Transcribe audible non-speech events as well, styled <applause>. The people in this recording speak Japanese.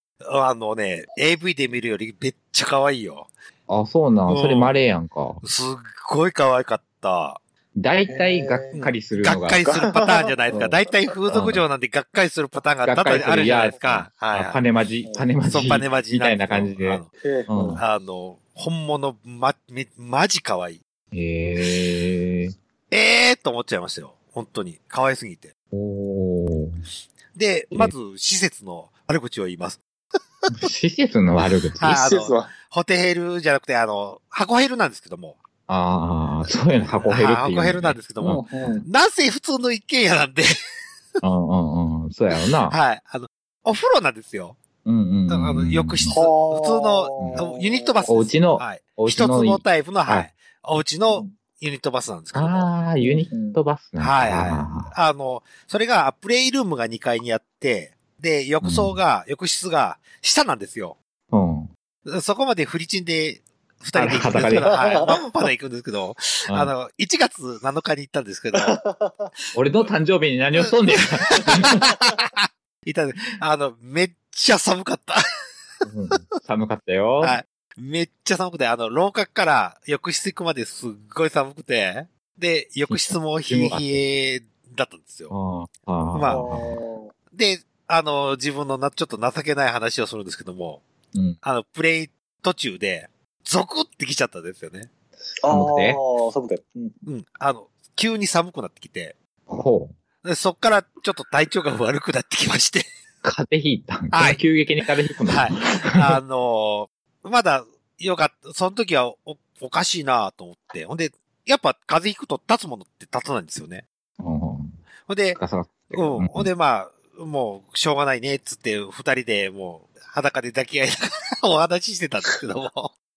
あのね、AV で見るよりめっちゃ可愛いよ。う。あ、そうな。うんんそれマレーやんか。すっごい可愛かった。大体がっかりするがのっが。かりするパターンじゃないですうか。ん大体風俗嬢なんてがっかりするパターンがが多っかり々すあるるじゃないやですか。はいあパネマジ、パネマジ。そう、パネマジみたいな感じで。えーうんあの、本物、ま、め、マジ可愛い。へえ。ええー、と思っちゃいましたよ。本当に。可愛すぎて。おー。で、えーまず、施設の悪口を言います。施設の悪口。あああ施の設は。ホテヘルじゃなくて、あの、箱ヘルなんですけども。あー、そういうの箱減るっていう、あー箱減るなんですけども。うんなんせ普通の一軒家なんで、うんうんうん。そうやろな。はい。あの、お風呂なんですよ。うんうんうん。あの、浴室。普はあ通の、ユニットバスです。お家のはい。お家一つののタイプの、は。はいお家のユニットバスなんですけども。ああ、ユニットバスなんだはいはあの、それが、プレイルームが2階にあって、で、浴槽が、浴室が下なんですよ。うん。そこまでフリチンで2人で行くんです裸けでど、はい。まんまだ行くんですけど、あうんの、1月7日に行ったんですけど、俺の誕生日に何をしとんねん。 <laughs> いたんですあの、めっちゃ寒かった。うん寒かったよ。はいめっちゃ寒くて、あの、廊下から浴室行くまですっごい寒くて、で、浴室も冷え冷えだったんですよ。ああ、ままああーで、あの、自分のな、ちょっと情けない話をするんですけども、うんあの、プレイ途中で、ゾクってきちゃったんですよね。寒くてあー寒くて。うんうん。あの、急に寒くなってきて、ほう。でそっからちょっと体調が悪くなってきまして、 <laughs> 風邪ひいたんか。はい急激に風邪ひくの。はい。あのまだ、よかった、その時はお、おかしいなと思って、ほんで、やっぱ風邪ひくと立つものって立たないんですよね。うん。ほんで、ガサガサってうん。ほんで、まあ、もう、しょうがないね、っつって、二人でもう、裸で抱き合いながらお話ししてたんですけども。